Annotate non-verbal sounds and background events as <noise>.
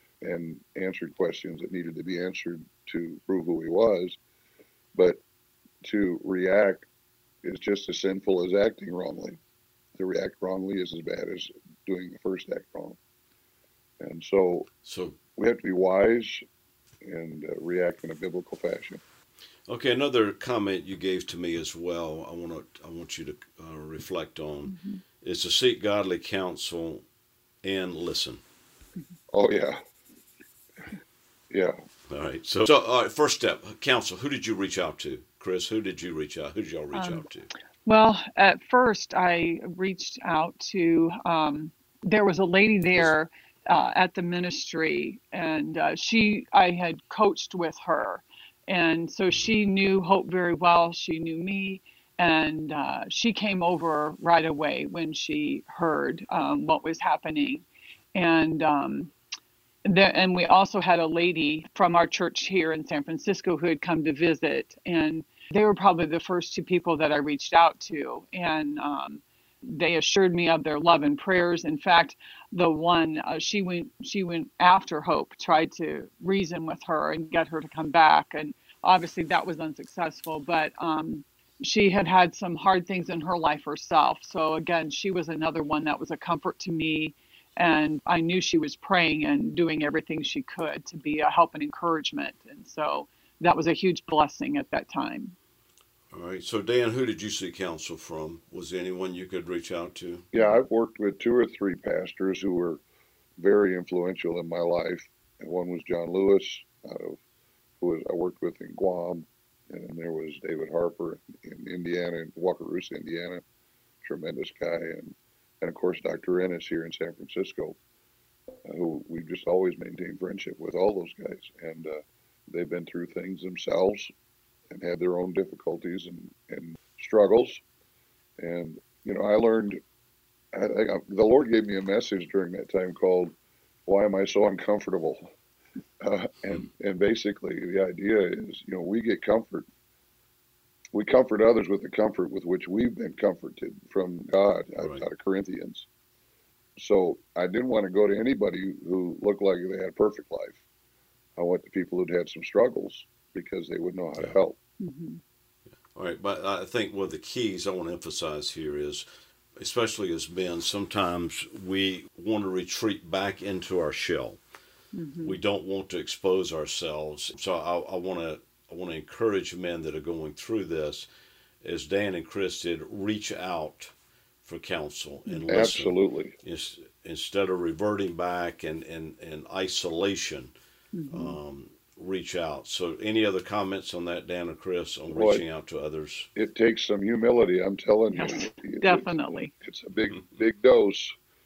and answered questions that needed to be answered to prove who he was. But to react is just as sinful as acting wrongly. To react wrongly is as bad as doing the first act wrong. And so, so we have to be wise and uh, react in a biblical fashion. Okay, another comment you gave to me as well. I want to I want you to uh, reflect on mm-hmm. is to seek godly counsel and listen. Oh yeah, yeah. All right. So, so all right, first step, counsel. Who did you reach out to, Chris? Who did you reach out? Who did y'all reach um, out to? Well, at first I reached out to. Um, there was a lady there uh, at the ministry, and uh, she I had coached with her, and so she knew Hope very well. She knew me, and uh, she came over right away when she heard um, what was happening, and. Um, there, and we also had a lady from our church here in San Francisco who had come to visit, and they were probably the first two people that I reached out to. And um, they assured me of their love and prayers. In fact, the one uh, she went she went after Hope, tried to reason with her and get her to come back, and obviously that was unsuccessful. But um, she had had some hard things in her life herself. So again, she was another one that was a comfort to me. And I knew she was praying and doing everything she could to be a help and encouragement. And so that was a huge blessing at that time. All right. So, Dan, who did you seek counsel from? Was there anyone you could reach out to? Yeah, I've worked with two or three pastors who were very influential in my life. And one was John Lewis, who was, I worked with in Guam. And then there was David Harper in Indiana, in Wakarusa, Indiana. Tremendous guy. And, and of course, Dr. Ennis here in San Francisco, uh, who we've just always maintained friendship with all those guys. And uh, they've been through things themselves and had their own difficulties and, and struggles. And, you know, I learned, I, I, the Lord gave me a message during that time called, Why Am I So Uncomfortable? <laughs> Uh, and, and basically, the idea is, you know, we get comfort. We comfort others with the comfort with which we've been comforted from God right. out of Corinthians. So I didn't want to go to anybody who looked like they had a perfect life. I went to people who'd had some struggles because they would know how to help. Mm-hmm. All right, but I think one of the keys I want to emphasize here is, especially as men, sometimes we want to retreat back into our shell. Mm-hmm. We don't want to expose ourselves. So I, I want to I want to encourage men that are going through this, as Dan and Chris did, reach out for counsel and listen. Absolutely. Instead of reverting back and in, in, in isolation. Mm-hmm. Um, reach out. So, any other comments on that, Dan or Chris, on well, reaching out to others? It takes some humility. I'm telling yes, you, definitely. It's, it's, a big, big dose,